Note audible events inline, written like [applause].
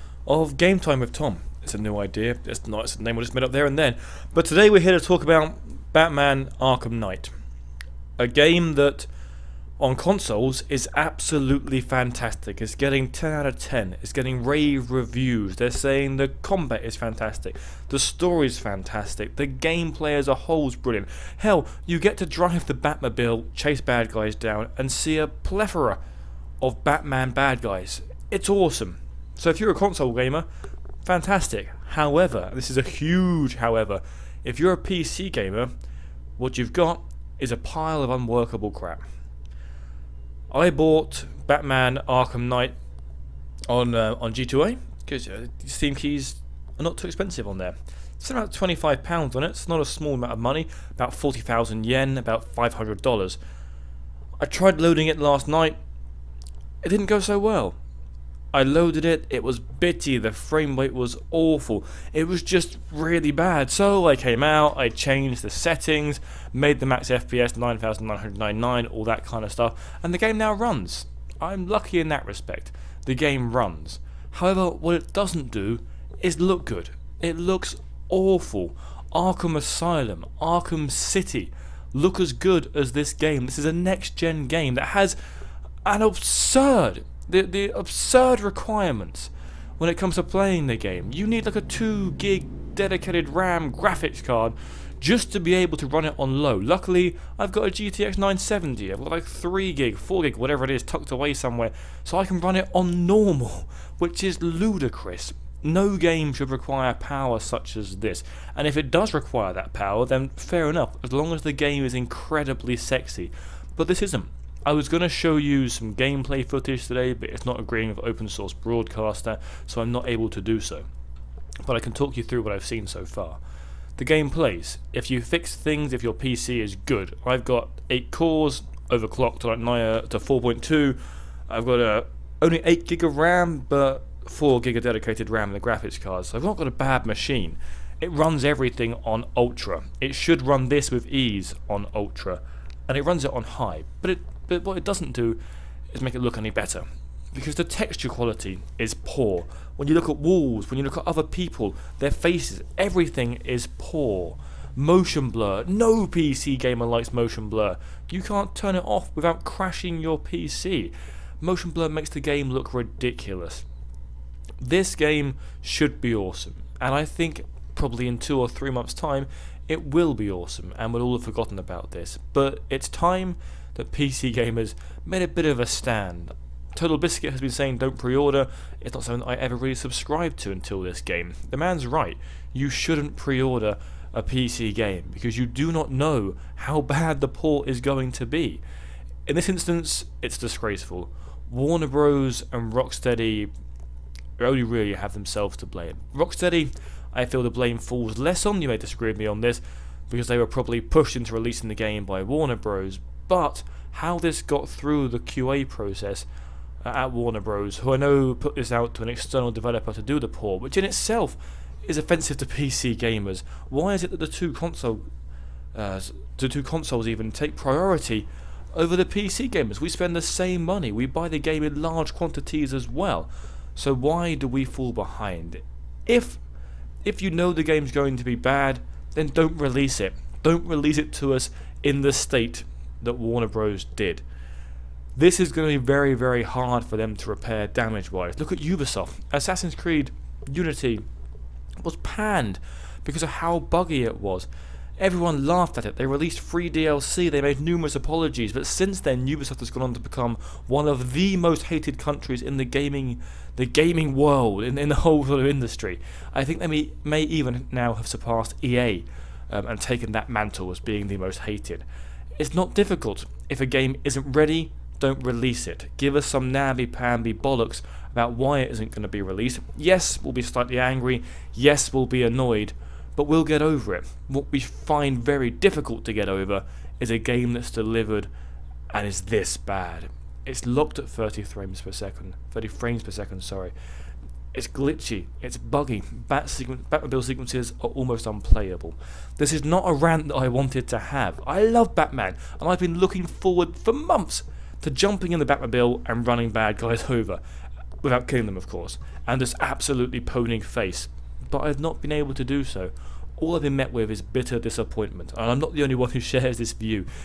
of Game Time with Tom. It's a new idea, it's not it's a name we just made up there and then. But today we're here to talk about Batman Arkham Knight. A game that, on consoles, is absolutely fantastic. It's getting 10 out of 10. It's getting rave reviews. They're saying the combat is fantastic. The story's fantastic. The gameplay as a whole is brilliant. Hell, you get to drive the Batmobile, chase bad guys down, and see a plethora of Batman bad guys. It's awesome. So if you're a console gamer, fantastic. However, this is a huge however, if you're a PC gamer, what you've got is a pile of unworkable crap. I bought Batman Arkham Knight on uh, on G2A because uh, Steam keys are not too expensive on there. It's about £25 on it. It's not a small amount of money. About 40,000 yen, about $500. I tried loading it last night it didn't go so well. I loaded it, it was bitty, the frame rate was awful, it was just really bad. So I came out, I changed the settings, made the max FPS 9999, all that kind of stuff, and the game now runs. I'm lucky in that respect. The game runs. However, what it doesn't do is look good. It looks awful. Arkham Asylum, Arkham City look as good as this game. This is a next gen game that has and absurd the the absurd requirements when it comes to playing the game. You need like a 2 gig dedicated RAM graphics card just to be able to run it on low. Luckily, I've got a GTX 970. I've got like 3 gig, 4 gig, whatever it is, tucked away somewhere, so I can run it on normal, [laughs] which is ludicrous. No game should require power such as this. And if it does require that power, then fair enough, as long as the game is incredibly sexy. But this isn't. I was going to show you some gameplay footage today, but it's not agreeing with open source broadcaster, so I'm not able to do so. But I can talk you through what I've seen so far. The game plays. If you fix things, if your PC is good, I've got 8 cores, overclocked uh, to like Naya to 4.2. I've got a only 8 gig of RAM, but 4 gig of dedicated RAM in the graphics card, so I've not got a bad machine. It runs everything on Ultra. It should run this with ease on Ultra, and it runs it on high, but it but what it doesn't do is make it look any better. Because the texture quality is poor. When you look at walls, when you look at other people, their faces, everything is poor. Motion blur. No PC gamer likes motion blur. You can't turn it off without crashing your PC. Motion blur makes the game look ridiculous. This game should be awesome. And I think probably in two or three months' time, it will be awesome. And we'll all have forgotten about this. But it's time that PC gamers made a bit of a stand. Total Biscuit has been saying don't pre-order. It's not something I ever really subscribed to until this game. The man's right. You shouldn't pre-order a PC game because you do not know how bad the port is going to be. In this instance, it's disgraceful. Warner Bros. and Rocksteady only really have themselves to blame. Rocksteady, I feel the blame falls less on, you may disagree with me on this, because they were probably pushed into releasing the game by Warner Bros. But how this got through the QA process uh, at Warner Bros, who I know put this out to an external developer to do the port, which in itself is offensive to PC gamers. Why is it that the two console, uh, the two consoles even take priority over the PC gamers? We spend the same money. We buy the game in large quantities as well. So why do we fall behind? If if you know the game's going to be bad, then don't release it. Don't release it to us in the state that Warner Bros. did. This is going to be very, very hard for them to repair damage wise. Look at Ubisoft. Assassin's Creed Unity was panned because of how buggy it was. Everyone laughed at it. They released free DLC, they made numerous apologies, but since then Ubisoft has gone on to become one of the most hated countries in the gaming the gaming world, in, in the whole sort of industry. I think they may, may even now have surpassed EA um, and taken that mantle as being the most hated. It's not difficult. If a game isn't ready, don't release it. Give us some namby-pamby bollocks about why it isn't going to be released. Yes, we'll be slightly angry. Yes, we'll be annoyed. But we'll get over it. What we find very difficult to get over is a game that's delivered and is this bad. It's locked at 30 frames per second. 30 frames per second, sorry. It's glitchy, it's buggy, Bat sequen Batmobile sequences are almost unplayable. This is not a rant that I wanted to have. I love Batman, and I've been looking forward for months to jumping in the Batmobile and running bad guys [laughs] over, without killing them, of course, and this absolutely poning face. But I've not been able to do so. All I've been met with is bitter disappointment, and I'm not the only one who shares this view.